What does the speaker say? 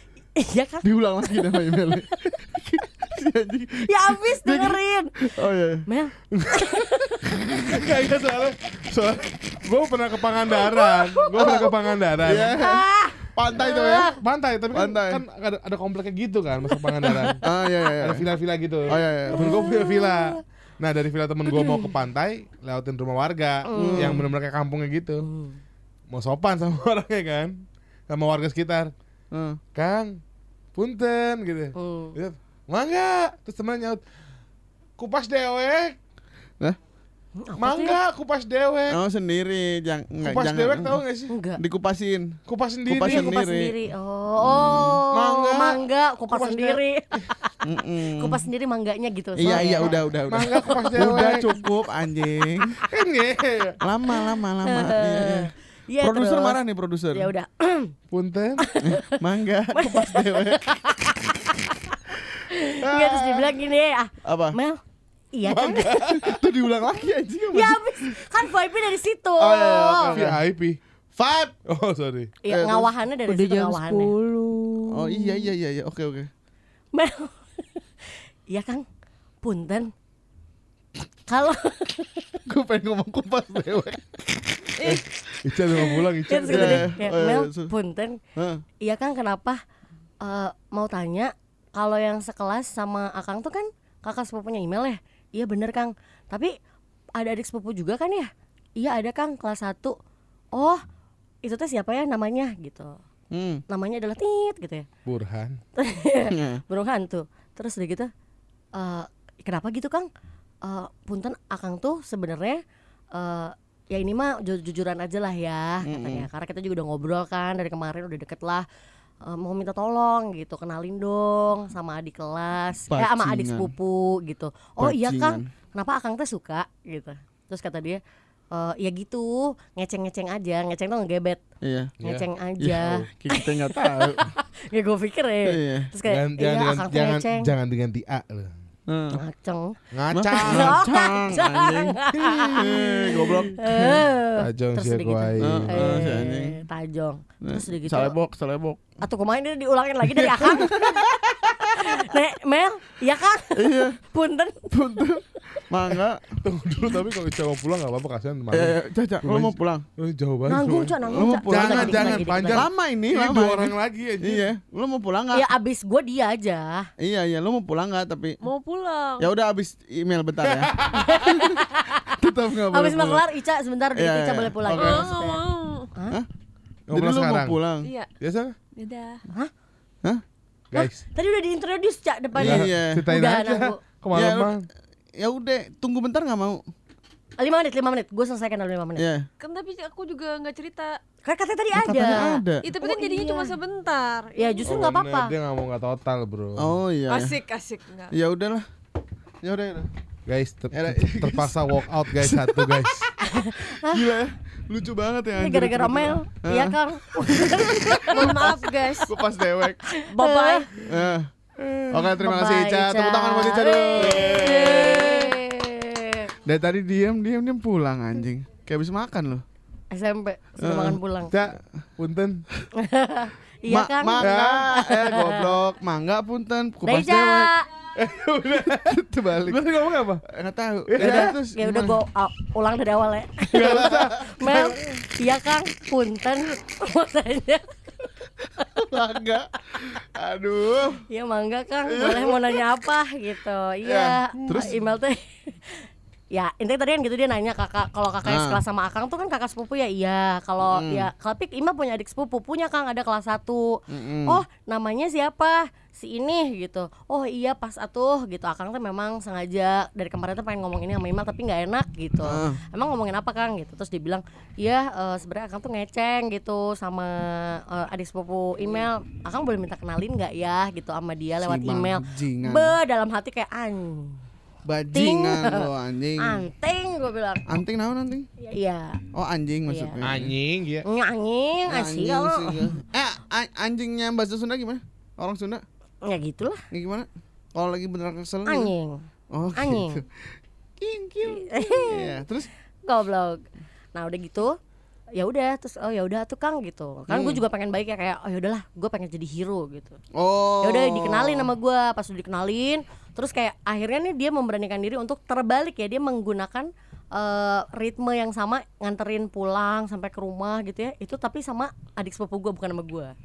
iya Kang Diulang lagi namanya Mel. Ya abis dengerin Oh iya. Mel Gak iya soalnya Soalnya Gue pernah ke Pangandaran Gue pernah ke Pangandaran Iya. ah Pantai tuh ya. Pantai Tapi kan, Pantai. kan ada, ada kompleknya gitu kan Masuk Pangandaran Ah iya iya. Ada villa-villa gitu Oh iya iya. Temen gue punya villa Nah dari villa temen gue mau ke pantai Lewatin rumah warga Yang bener-bener kayak kampungnya gitu Mau sopan sama orangnya kan Sama warga sekitar Heeh. Kang Punten gitu Hmm. Mangga Terus temen nyaut Kupas dewek Lah? Mangga kupas dewek Oh sendiri, jangan enggak Kupas jangan. dewek tau gak sih? enggak Dikupasin. Kupas sendiri Kupas Iya, kupas sendiri. sendiri. Oh, oh Mangga. mangga, kupas, Kupas sendiri. Mm-mm. Kupas sendiri mangganya gitu. Iya soalnya. iya udah udah udah. Mangga kupas Udah dewek. cukup anjing. Kan. Lama lama lama. Iya, iya. Iya, produser marah nih produser. Ya udah. Punten. Mangga kupas dewek. Iya terus dibilang gini ah Apa? Mel Iya kan Itu diulang lagi anjing. apa Ya sih? habis Kan vibe dari situ Oh, iya, iya, oke. VIP. Five. Oh sorry. Iya Eh, ngawahannya dari Udah situ jam ngawahannya 10 Oh iya iya iya iya. Oke oke. Mel Iya Kang Punten Kalau Gue pengen ngomong kupas dewek. Ica udah mau pulang Ica. Ya, oh, iya, Mel. Punten Heeh. Iya Kang kenapa eh, Mau tanya Kalau yang sekelas sama Akang tuh kan Kakak sepupunya email ya? Iya bener Kang. Tapi ada adik sepupu juga kan ya? Iya ada Kang kelas 1 Oh itu teh siapa ya namanya? Gitu. Hmm. Namanya adalah Tit gitu ya? Burhan. Iya. burung hantu terus udah gitu eh kenapa gitu kang? Eh punten akang tuh sebenarnya eh ya ini mah ju- jujuran aja lah ya katanya. Karena kita juga udah ngobrol kan dari kemarin udah deket lah Eh, mau minta tolong gitu kenalin dong sama adik kelas eh sama adik sepupu gitu oh iya kang kenapa akang teh suka gitu terus kata dia "Eh, ya gitu ngeceng-ngeceng aja ngeceng tuh ngegebet Iya. ngeceng Iya. aja Kita nggak tahu. ya gue pikir ya Iya. terus kayak Jangan iya jangan akang tuh jangan ngeceng jangan diganti A loh. Ngaceng Ngaca. Ngacang anjing. Goblok. Tajong sih gua Eh, anjing. Eh, tajong terus udah gitu Salebok, salebok. atau kemarin dia diulangin lagi dari akang Nek Mel iya kang Iya. punten Punten. Mangga. Tunggu dulu tapi kalau Ica mau pulang enggak apa-apa kasihan Eh, malu. eh, Caca, lo mau pulang? Oh, jauh banget. nanggung cok nanggung Lu mau Cak. pulang? Jangan, jangan, panjang. Lama ini, Ini lama. dua orang lagi aja. Iya. Lo mau pulang nggak? ya abis gue dia aja Iya, iya. Lo mau pulang nggak? Tapi Mau pulang ya udah abis email bentar ya. Tetap nggak boleh. abis kelar Ica sebentar dikit Iya, Ica iya. boleh pulang Oke. ya, Oh, maksudnya. nggak mau Hah? Jadi pulang lo mau pulang? Iya Biasa? Dadah Hah? Guys. tadi udah diintroduce Cak depannya Iya. Ceritain Udah, aja. nanggu. Kemalaman. Ya udah, tunggu bentar nggak mau? lima menit lima menit gue selesaikan dalam lima menit Iya. Kan tapi aku juga nggak cerita kan katanya tadi Ya, ada Katanya ada. Itu tapi Oh, kan jadinya iya. cuma sebentar ya justru Oh, nggak apa-apa bener, Dia nggak mau nggak total, Bro. Oh iya. ya. Asik asik nggak Ya udahlah. Ya udah. ya udah. Guys, ter- Ya, ter- terpaksa walk out guys satu guys. Gila ya. Lucu banget ya. ini gara-gara Mel iya kang Mohon maaf guys Kupas dewek. bye bye Eh. Oke, terima kasih Ica. Tepuk tangan buat Ica dulu. Dari tadi diam, diam, diam pulang anjing. Kayak habis makan loh. SMP sudah makan pulang Cak, punten. iya Ma- kan Mangga, eh goblok. Mangga punten, kupas Deja dewek. Terbalik. Lu ngomong apa? Enggak tahu. Ya udah terus. ya udah gimana? gue ulang dari awal ya Mel iya kang punten makanya Mangga. Aduh. Iya mangga kang boleh mau nanya apa gitu iya Ya, terus? email teh ya intinya tadi kan gitu dia nanya kakak kalau kakak yang Ah. sekelas sama akang tuh kan kakak sepupu ya? Iya. Kalau Hmm. ya Pik Ima punya adik sepupu punya kang ada kelas 1 Mm-mm. oh namanya siapa? Si ini gitu. Oh iya pas atuh gitu. Akang tuh memang sengaja dari kemarin tuh pengen ngomong ini sama Ima tapi nggak enak gitu. Ah. emang ngomongin apa kang? Gitu. Terus dibilang iya eh, sebenarnya akang tuh ngeceng gitu sama eh, adik sepupu email. Akang boleh minta kenalin nggak ya? Gitu sama dia lewat Si email. Be dalam hati kayak an Bajingan lo anjing. anting gue bilang Anting naon anting? iya Oh anjing maksudnya. Anjing ya. Anjing lo sih, ya. Eh a- anjingnya bahasa Sunda gimana? Orang Sunda? ya gitulah Ini gimana? Kalau lagi beneran kesel gimana? anjing Oh Anjing. gitu. King king. Iya, terus goblok nah udah gitu ya udah terus oh ya udah tuh kang gitu kan gue Hmm. juga pengen baik ya kayak oh ya udahlah gue pengen jadi hero gitu oh. ya udah dikenalin sama gue pas udah dikenalin terus kayak akhirnya nih dia memberanikan diri untuk terbalik ya dia menggunakan eh, ritme yang sama nganterin pulang sampai ke rumah gitu ya itu tapi sama adik sepupu gue bukan sama gue